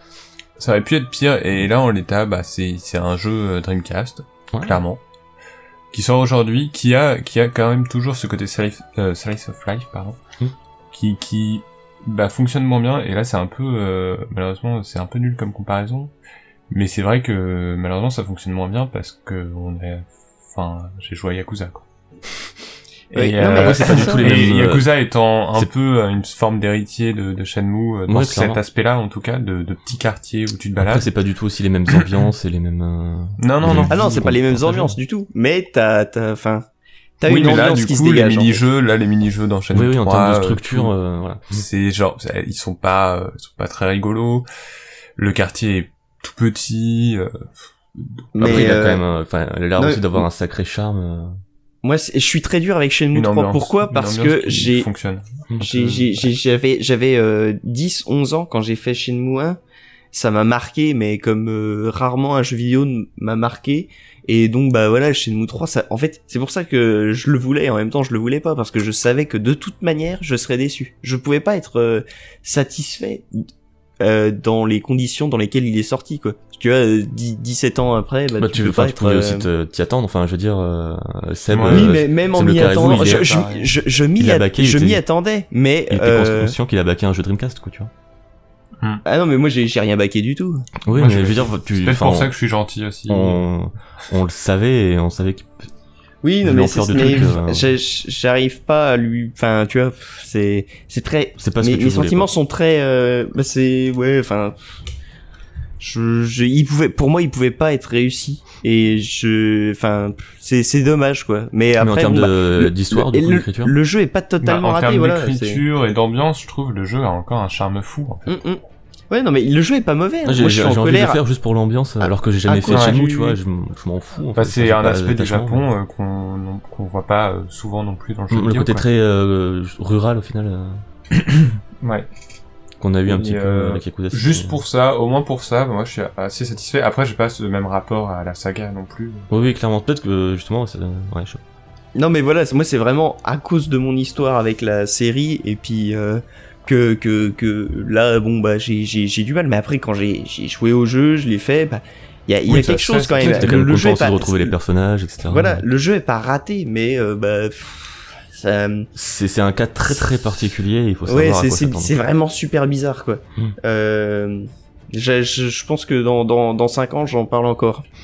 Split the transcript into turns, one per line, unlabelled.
Ça aurait pu être pire et là en l'état, bah c'est c'est un jeu euh, Dreamcast
Ouais.
clairement qui sort aujourd'hui, qui a qui a quand même toujours ce côté slice, euh, slice of life pardon,
Mm.
qui qui bah fonctionne moins bien et là c'est un peu euh, malheureusement c'est un peu nul comme comparaison, mais c'est vrai que malheureusement ça fonctionne moins bien parce que on est enfin j'ai joué à Yakuza quoi.
Ouais, non,
euh,
mais
Après, c'est pas du tout les
et
mêmes, euh,
Yakuza étant un
c'est-
peu euh, une forme d'héritier de, de Shenmue euh, dans
Ouais,
cet
clairement.
aspect-là en tout cas de, de petits quartiers où
Bah,
tu te
Après,
balades.
c'est pas du tout aussi les mêmes ambiances et les mêmes. euh,
Non
les
non non.
mêmes
Ah non,
vies
c'est pas
qu'on
les mêmes
partageait.
ambiances du tout. Mais t'as, t'as, enfin, t'as
oui,
une
mais
ambiance
là, du
qui
coup,
se
les
dégage. en fait.
mini-jeux, là, les mini-jeux dans Shenmue
Oui, oui, en
3,
termes de
euh,
structure,
tout,
euh, voilà.
c'est genre, ça- ils sont pas, euh, ils sont pas très rigolos. Le quartier est tout petit. euh,
Mais
Après, il a
euh,
quand même, euh, enfin, elle a l'air
non,
aussi d'avoir
mais-
un sacré charme. euh,
moi, c'est- je suis très dur avec Shenmue
une
3.
ambiance,
Pourquoi
une
Parce
ambiance
que
qui
j'ai,
fonctionne.
euh,
j'ai, j'ai- j'ai- j'avais, j'avais euh, 10, 11 ans quand j'ai fait Shenmue 1. Ça m'a marqué, mais comme euh, rarement un jeu vidéo ne m'a marqué. Et donc, bah voilà, Shenmue 3, ça, en fait, c'est pour ça que je le voulais, et en même temps, je le voulais pas, parce que je savais que de toute manière, je serais déçu. Je pouvais pas être euh, satisfait euh, dans les conditions dans lesquelles il est sorti, quoi. Parce que, Tu vois, euh, dix- 17 ans après, bah,
Bah,
tu,
tu,
peux
enfin,
pas
tu
être...
pouvais
euh,
aussi te- t'y attendre. Enfin, je veux dire, euh, Seb,
Oui,
Oui,
euh,
mais même en
Seb le
m'y
Carrezou,
attendant,
il
je,
est-
je,
pareil.
je, je m'y
Il a
att-
baqué, il
je m'y
était-
attendais, mais
il était
euh,
conscient qu'il a baqué un jeu Dreamcast, quoi, tu vois.
ah non, mais moi j'ai j'ai rien baqué du tout.
Oui,
Moi,
mais
je-
je veux dire,
C'est
tu,
peut-être
enfin,
pour ça que je suis gentil aussi.
on, on le savait et on savait qu'il
Oui, non,
Il
mais,
en sort
c'est-
de
mais
trucs, euh,
j'ai- j'arrive pas à lui. Enfin, tu vois, pff, c'est c'est très.
c'est pas ce
mes
que tu
mes
voulais,
sentiments
quoi.
sont très. euh, bah, c'est ouais, enfin. Je, je, il pouvait, pour moi, il pouvait pas être réussi. Et je, enfin, c'est c'est dommage quoi. Mais
Mais en
après,
termes
bon, bah,
de-
le-
d'histoire,
le-
de coup,
le-
d'écriture.
le jeu est pas
Bah,
totalement
en
raté.
termes
Voilà, c'est-
d'écriture et d'ambiance, je trouve le jeu a encore un charme fou.
Mm.
en fait.
Hum, hum. Ouais, non, mais le jeu est pas mauvais. hein.
Ah, J'ai
Moi, je
j'ai
suis en
envie de le
colère. Ah,
faire juste pour l'ambiance, alors que j'ai
à
jamais fait
cause
chez
du-
nous, tu vois, je, m- je m'en fous. en
Bah,
Enfin,
fait,
c'est
j'ai
un
pas
aspect du
d'attachement,
Japon euh, qu'on qu'on voit pas euh, souvent non plus dans le jeu
mais- Le
vidéo,
côté
quoi.
très euh, rural, au final, euh,
Ouais.
qu'on a eu un
Et,
petit peu
euh,
avec Yakuza. c'est-
Juste pour ça, au moins pour ça, moi je suis assez satisfait. Après, j'ai pas ce même rapport à la saga non plus.
Oui, oui, clairement, peut-être que, justement, ça- ouais,
Euh,
je-
Non mais voilà, c'est- moi c'est vraiment à cause de mon histoire avec la série et puis euh, que, que, que là bon bah j'ai, j'ai, j'ai du mal mais après quand j'ai, j'ai joué au jeu, je l'ai fait, bah il y a, il y a
Oui, ça-
quelque
ça,
chose
c'est
quand
clair,
même.
J'étais quand même content
jeu est
aussi de retrouver les personnages, etc.
Voilà, le jeu est pas raté mais euh, bah pff, Ça,
C'est c'est un cas très très particulier, il faut savoir
ouais,
à
c'est-
quoi
c'est
s'attendre.
c'est vraiment super bizarre, quoi.
Hmm.
Euh, j'ai- je, je pense que dans, dans, dans 5 ans, j'en parle encore.